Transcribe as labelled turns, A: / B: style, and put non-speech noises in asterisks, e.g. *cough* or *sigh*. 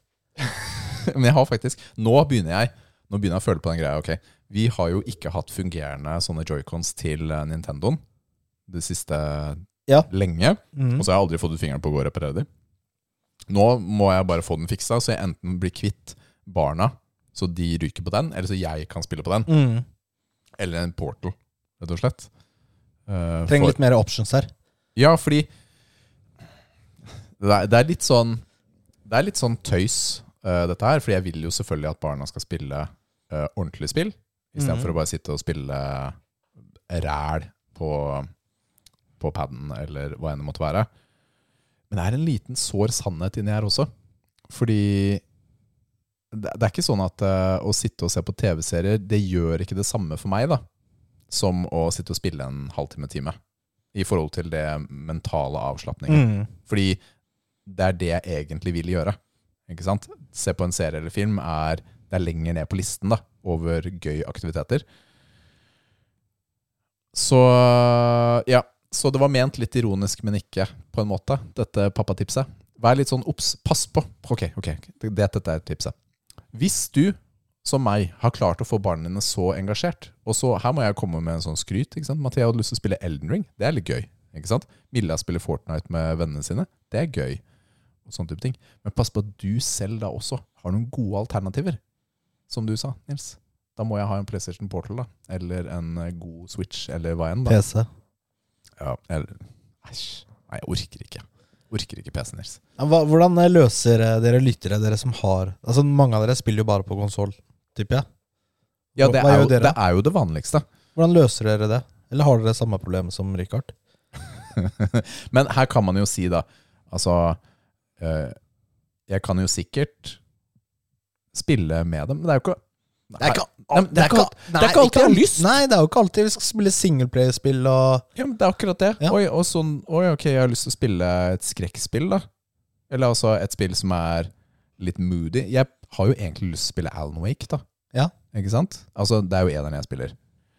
A: *laughs* Men jeg har faktisk Nå begynner jeg Nå begynner jeg å føle på den greia. Ok, Vi har jo ikke hatt fungerende sånne joycons til eh, Nintendoen det siste
B: Ja.
A: lenge.
B: Mm.
A: Og så har jeg aldri fått ut fingeren på å gå og reparere dem. Nå må jeg bare få den fiksa, så jeg enten blir kvitt barna, så de ryker på den, eller så jeg kan spille på den.
B: Mm.
A: Eller en portal, rett og slett. Eh,
B: Trenger
A: for-
B: litt mer options her.
A: ja, fordi det er, det er litt sånn Det er litt sånn tøys, eh, dette her. Fordi jeg vil jo selvfølgelig at barna skal spille eh, ordentlig spill, istedenfor for å bare sitte og spille ræl på, på paden eller hva enn det måtte være. Men det er en liten sår sannhet inni her også. Fordi det, det er ikke sånn at eh, å sitte og se på TV-serier, det gjør ikke det samme for meg da, som å sitte og spille en halvtime-time. I forhold til det mentale avslapningen.
B: Mm.
A: Fordi det er det jeg egentlig vil gjøre. Ikke sant? Se på en serie eller film er det er lenger ned på listen da, over gøy aktiviteter. Så ja, så det var ment litt ironisk, men ikke på en måte, dette pappatipset. Vær litt sånn obs, pass på. Ok, ok, det, dette er tipset. Hvis du, som meg, har klart å få barna dine så engasjert, og så her må jeg komme med en sånn skryt, ikke sant? Mathea hadde lyst til å spille Elden Ring, det er litt gøy, ikke sant? Milla spiller Fortnite med vennene sine, det er gøy, og sånn type ting. Men pass på at du selv da også har noen gode alternativer, som du sa, Nils. Da må jeg ha en PlayStation Portal, da. Eller en eh, god Switch, eller hva enn, da.
B: PC.
A: Ja, eller Æsj. Nei, jeg orker ikke. Orker ikke PC-en deres.
B: Ja, Hva, hvordan eh, løser eh, dere lyttere, dere som har Altså Mange av dere spiller jo bare på konsoll, tipper jeg.
A: Ja, det
B: Hva
A: er,
B: gjør
A: jo,
B: dere?
A: det er jo det vanligste.
B: Hvordan løser dere det? Eller har dere samme problem som Richard?
A: Men her kan man jo si, da Altså eh, Jeg kan jo sikkert spille med dem, men det er jo ikke Nei, Nei, men det er ikke alt- det er ikke alltid jeg har lyst.
B: Nei, det er jo ikke alltid vi skal spille singleplayerspill og
A: Ja, men det er akkurat det.
B: Ja.
A: Oi, og sånn, oi, ok, jeg har lyst til å spille et skrekkspill, da. Eller altså et spill som er litt moody. Jeg har jo egentlig lyst til å spille Alan Wake, da.
B: Ja.
A: Ikke sant? Altså, det er jo eneren jeg spiller.